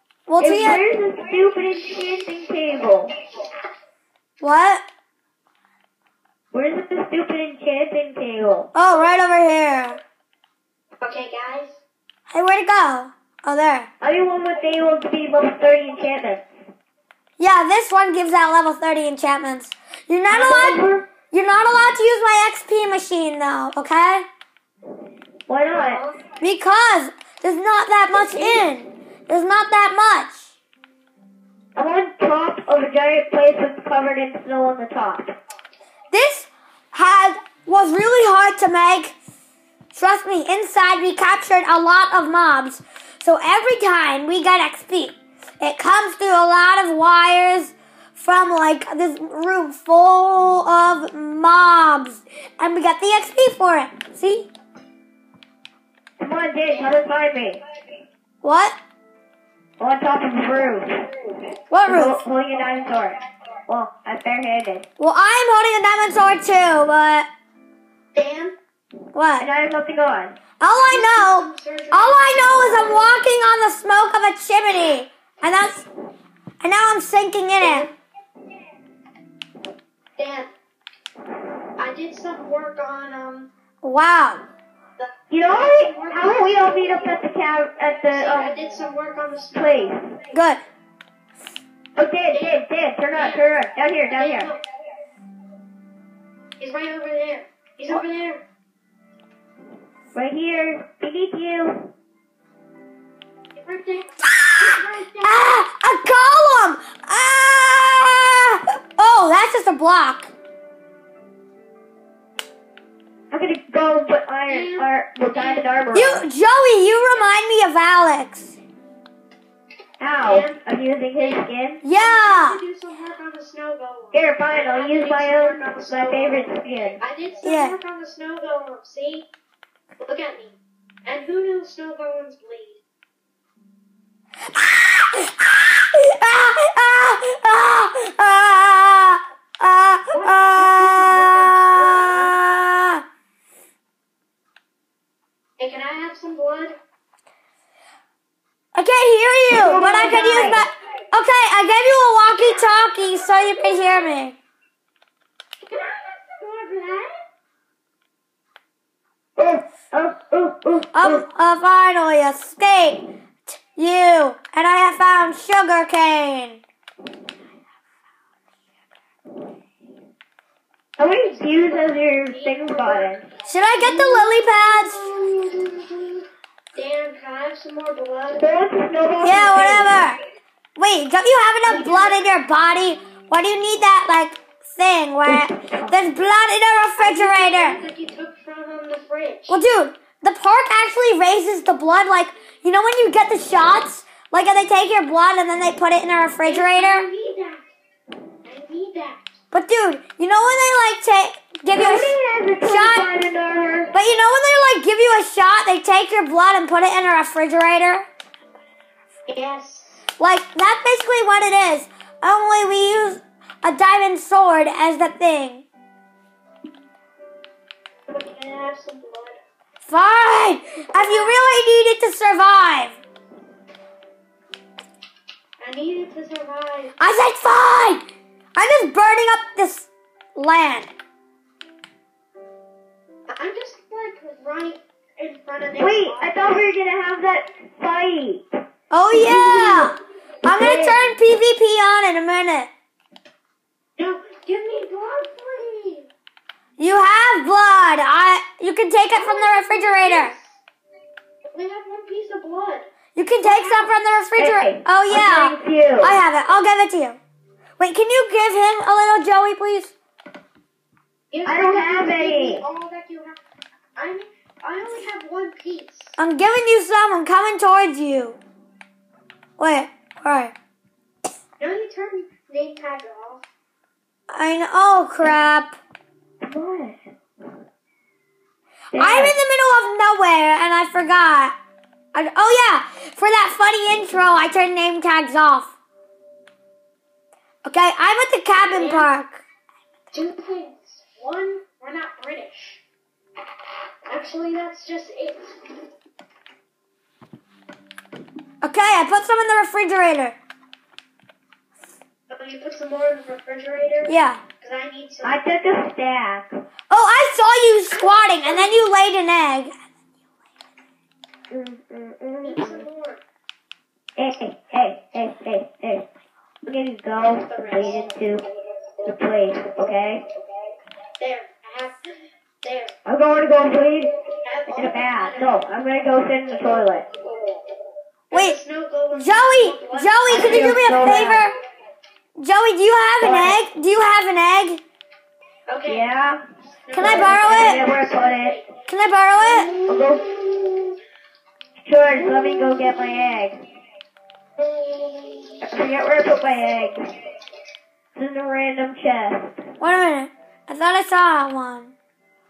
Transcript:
Well, And Tia. where's the stupid enchanting table? What? Where's the stupid enchanting table? Oh, right over here. Okay, guys. Hey, where'd it go? Oh, there. How do you want what they will be level 30 enchantments? Yeah, this one gives out level 30 enchantments. You're not allowed. You're not allowed to use my XP machine though, okay? Why not? Because there's not that much in. There's not that much. I'm on top of a giant place that's covered in snow on the top. This had was really hard to make. Trust me, inside we captured a lot of mobs. So every time we get XP, it comes through a lot of wires from like this room full of mobs. And we got the XP for it. See? Come on, Jake, come and find me. What? I'm on top of a roof. What I'm roof? holding a diamond sword. Well, I'm barehanded. Well, I'm holding a diamond sword too, but Damn. what? And I have nothing on. All I know, all I know is I'm walking on the smoke of a chimney, and that's, and now I'm sinking in it. Dan. I did some work on, um, Wow. The... You know what? How about we all meet up at the cab at the I um, did some work on the snow. place? Good. Oh, Dan, Dan, Dan, turn on, turn on. Down here, down here. He's right over there. He's over there. Right here. Beneath you. He's right there. He's right there. Ah, a golem! Ah! Oh, that's just a block. I'm gonna go and put iron, ar- well, diamond armor You, on. Joey, you remind me of Alex. Ow. I'm using his skin. Yeah. do some work on the snow golem. Here, fine, I'll use my own, my favorite skin. I did some Yeah. work on the snow golem. See? Look at me. And who knew snow golems bleed? Ah, ah, ah, ah, ah, ah, ah. Some blood? I can't hear you, but I can use my. Okay, I gave you a walkie-talkie so you can hear me. Can I have some more blood? Oh, oh, oh, oh, Um, uh, finally escaped you, and I have found sugar How many views has your thing gotten? Should I get the lily pads? Dan, can I have some more blood? So what's the? Yeah, whatever. Wait, don't you have enough blood in your body? Why do you need that like thing where there's blood in a refrigerator? That you took from the fridge. Well, dude, the park actually raises the blood. Like, you know when you get the shots, like they take your blood and then they put it in a I refrigerator. I need that. I need that. But dude, you know when they like take give you a Nobody has a shot? shot in our. But you know when they like give you a shot, they take your blood and put it in a refrigerator. Yes. Like that's basically what it is. Only we use a diamond sword as the thing. Can I have some blood? Fine, if you really need it to survive. I need it to survive. I said fine. I'm just burning up this land. I'm just like right in front of this. Wait, box. I thought we were gonna have that fight. Oh yeah. I'm gonna turn PvP on in a minute. No, give me blood, please. You have blood. I you can take it from the refrigerator. We have one piece of blood. You can take some from the refrigerator. Hey, Oh yeah. Thank you. I have it. I'll give it to you. Wait, can you give him a little Joey, please? Give I don't me- have give me any. All that you have. I I only have one piece. I'm giving you some. I'm coming towards you. Wait, alright. Now you turn name tag off. I know. Oh crap! What? I'm in the middle of nowhere and I forgot. I, oh yeah, for that funny intro, I turned name tags off. Okay, I'm at the cabin park. Two things. One, we're not British. Actually, that's just it. Okay, I put some in the refrigerator. Oh, you put some more in the refrigerator? Yeah. Because I need some. I took a stack. Oh, I saw you squatting and then you laid an egg. Mm, mm, mm, need mm. some more. Hey, hey, hey, hey, hey, hey. We're gonna go straight into the place, okay? There. I have. There. I'm going to go bleed in a bath. the No, I'm gonna go sit in the toilet. Wait, There's no golem- Joey. Joey, could you do me a favor? Joey, do you have an egg? Do you have an egg? Okay. Yeah? Can I borrow it? know where to put it. Can I borrow it? I'll. Sure, let me go get my egg. I forget where I put my egg. It's in a random chest. Wait a minute. I thought I saw one.